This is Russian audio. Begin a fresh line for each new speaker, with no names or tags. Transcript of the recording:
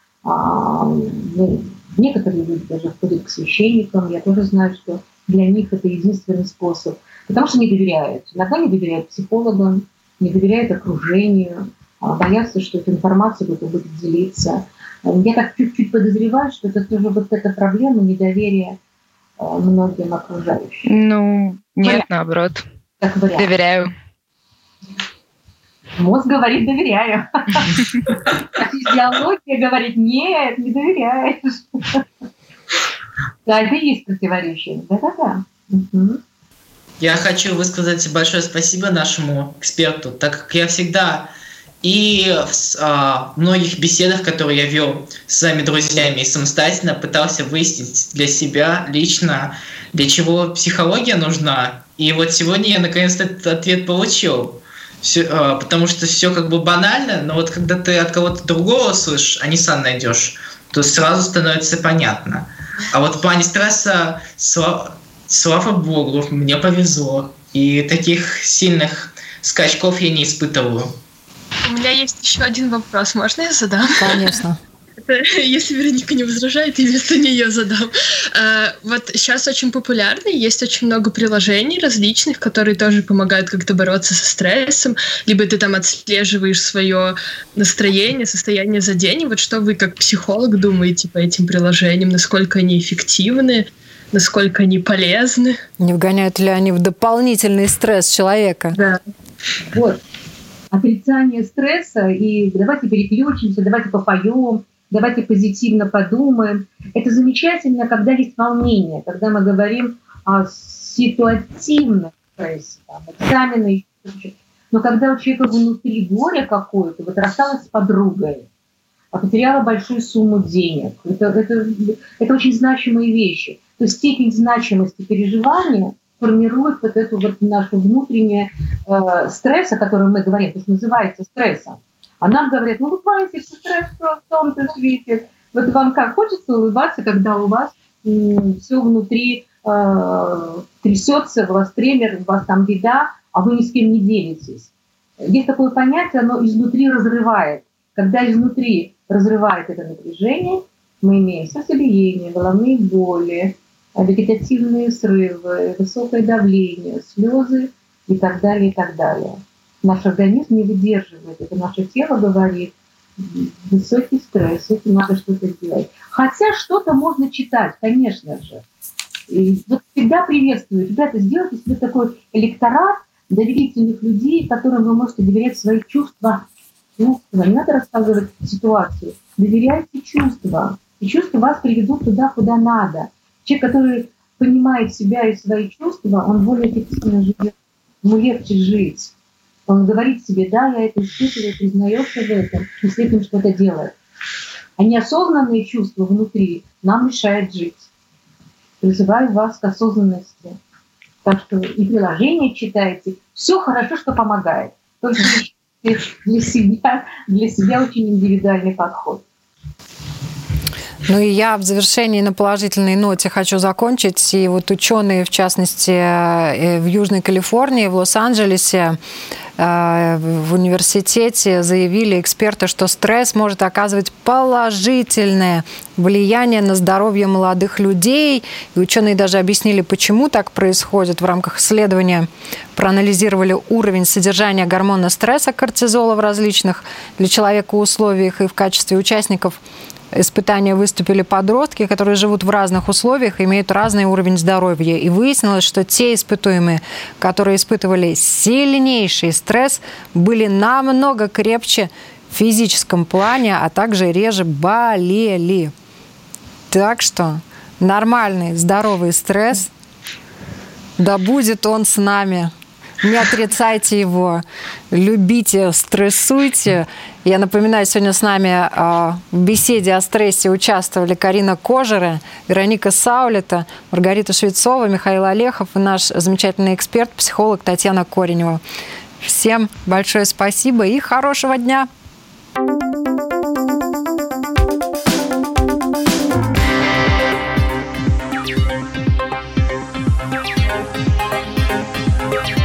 А, ну, некоторые люди даже ходят к священникам. Я тоже знаю, что для них это единственный способ. Потому что не доверяют. Иногда не доверяют психологам, не доверяют окружению. боятся, что эта информация будет, будет делиться. Я так чуть-чуть подозреваю, что это тоже вот эта проблема недоверия многим окружающим.
Ну, нет, вариант. наоборот.
Как вариант.
Доверяю.
Мозг говорит «доверяю». А физиология говорит «нет, не доверяешь». Да, это есть противоречие. Да-да-да.
Я хочу высказать большое спасибо нашему эксперту, так как я всегда и в а, многих беседах, которые я вел с своими друзьями и самостоятельно пытался выяснить для себя лично, для чего психология нужна. И вот сегодня я наконец-то этот ответ получил. Все, а, потому что все как бы банально, но вот когда ты от кого-то другого слышишь, а не сам найдешь, то сразу становится понятно. А вот в плане стресса, слава, слава богу, мне повезло. И таких сильных скачков я не испытываю.
У меня есть еще один вопрос. Можно я задам?
Конечно.
если Вероника не возражает, я вместо нее задам. А, вот сейчас очень популярно, есть очень много приложений различных, которые тоже помогают как-то бороться со стрессом, либо ты там отслеживаешь свое настроение, состояние за день. И вот что вы как психолог думаете по этим приложениям, насколько они эффективны, насколько они полезны?
Не вгоняют ли они в дополнительный стресс человека?
Да. Вот. Отрицание стресса и давайте переключимся, давайте попоем, давайте позитивно подумаем. Это замечательно, когда есть волнение, когда мы говорим о ситуативном стрессе, там, экзамены. Но когда у человека внутри горе какое-то, вот рассталась с подругой, а потеряла большую сумму денег, это, это, это очень значимые вещи. То есть степень значимости переживания формирует вот эту вот нашу внутреннее э, стресс, о котором мы говорим, то есть называется стрессом. А нам говорят, ну что стресс в том-то свете. Вот вам как хочется улыбаться, когда у вас все внутри э, трясется, у вас тремер, у вас там беда, а вы ни с кем не делитесь. Есть такое понятие, оно изнутри разрывает. Когда изнутри разрывает это напряжение, мы имеем сердцебиение, головные боли, вегетативные срывы, высокое давление, слезы и так далее, и так далее наш организм не выдерживает. Это наше тело говорит, высокий стресс, это надо что-то делать. Хотя что-то можно читать, конечно же. И вот всегда приветствую. Ребята, сделайте себе такой электорат доверительных людей, которым вы можете доверять свои чувства. Чувства. Не надо рассказывать ситуацию. Доверяйте чувства. И чувства вас приведут туда, куда надо. Человек, который понимает себя и свои чувства, он более эффективно живет. Ему легче жить. Он говорит себе, да, я это испытываю, признается в этом, и с этим что-то делает. А неосознанные чувства внутри нам мешают жить. Призываю вас к осознанности. Так что и приложение читайте. Все хорошо, что помогает. Только для себя, для себя очень индивидуальный подход.
Ну и я в завершении на положительной ноте хочу закончить. И вот ученые, в частности, э, в Южной Калифорнии, в Лос-Анджелесе, э, в университете заявили эксперты, что стресс может оказывать положительное влияние на здоровье молодых людей. И ученые даже объяснили, почему так происходит. В рамках исследования проанализировали уровень содержания гормона стресса кортизола в различных для человека условиях и в качестве участников испытания выступили подростки, которые живут в разных условиях, имеют разный уровень здоровья. И выяснилось, что те испытуемые, которые испытывали сильнейший стресс, были намного крепче в физическом плане, а также реже болели. Так что нормальный, здоровый стресс, да будет он с нами. Не отрицайте его, любите, стрессуйте. Я напоминаю, сегодня с нами а, в беседе о стрессе участвовали Карина Кожера, Вероника Саулета, Маргарита Швецова, Михаил Олехов и наш замечательный эксперт, психолог Татьяна Коренева. Всем большое спасибо и хорошего дня!